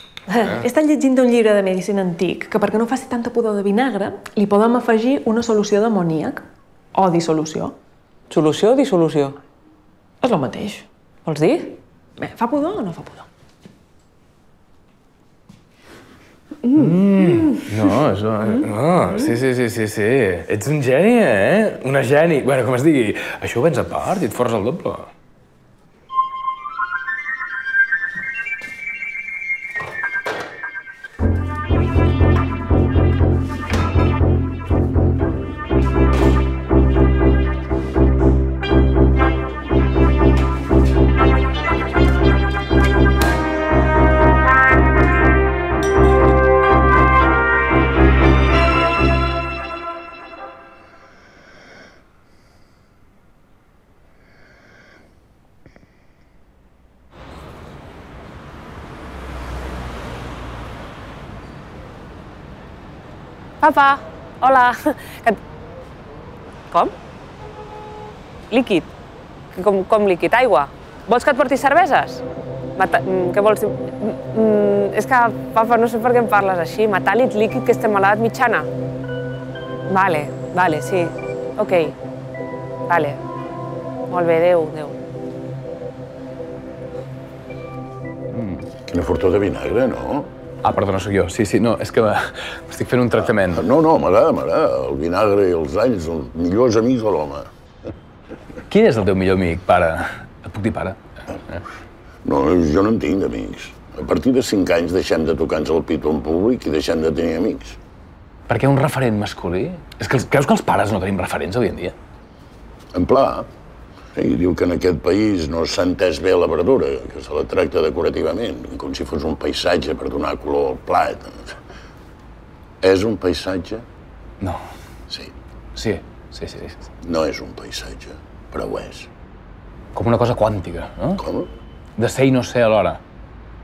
He estat llegint un llibre de medicina antic que perquè no faci tanta pudor de vinagre li podem afegir una solució d'amoníac o dissolució. Solució o dissolució? És el mateix. Vols dir? Bé, fa pudor o no fa pudor? No, això... No, sí, sí, sí, sí, sí. Ets un geni, eh? Una geni. Bueno, com es digui, això ho vens a part i et forces el doble. Papa, hola. Que... Com? Líquid? Com, com líquid? Aigua? Vols que et porti cerveses? Mata... mm, Què vols dir? Mm, mm, És que, papa, no sé per què em parles així. Metàl·lic líquid que estem a l'edat mitjana. Vale, vale, sí. Ok. Vale. Molt bé, adéu, adéu. Quina fortó de vinagre, no? Ah, perdona, sóc jo. Sí, sí, no, és que estic fent un tractament. No, no, m'agrada, m'agrada. El vinagre i els alls, els millors amics de l'home. Quin és el teu millor amic, pare? Et puc dir pare? No, jo no en tinc d'amics. A partir de 5 anys deixem de tocar-nos el pito en públic i deixem de tenir amics. Per què un referent masculí? És que els- creus que els pares no tenim referents avui en dia? En pla, i diu que en aquest país no s'ha entès bé la verdura, que se la tracta decorativament, com si fos un paisatge per donar color al plat. És un paisatge? No. Sí. Sí, sí, sí. sí. No és un paisatge, però ho és. Com una cosa quàntica, no? Com? De ser i no ser alhora.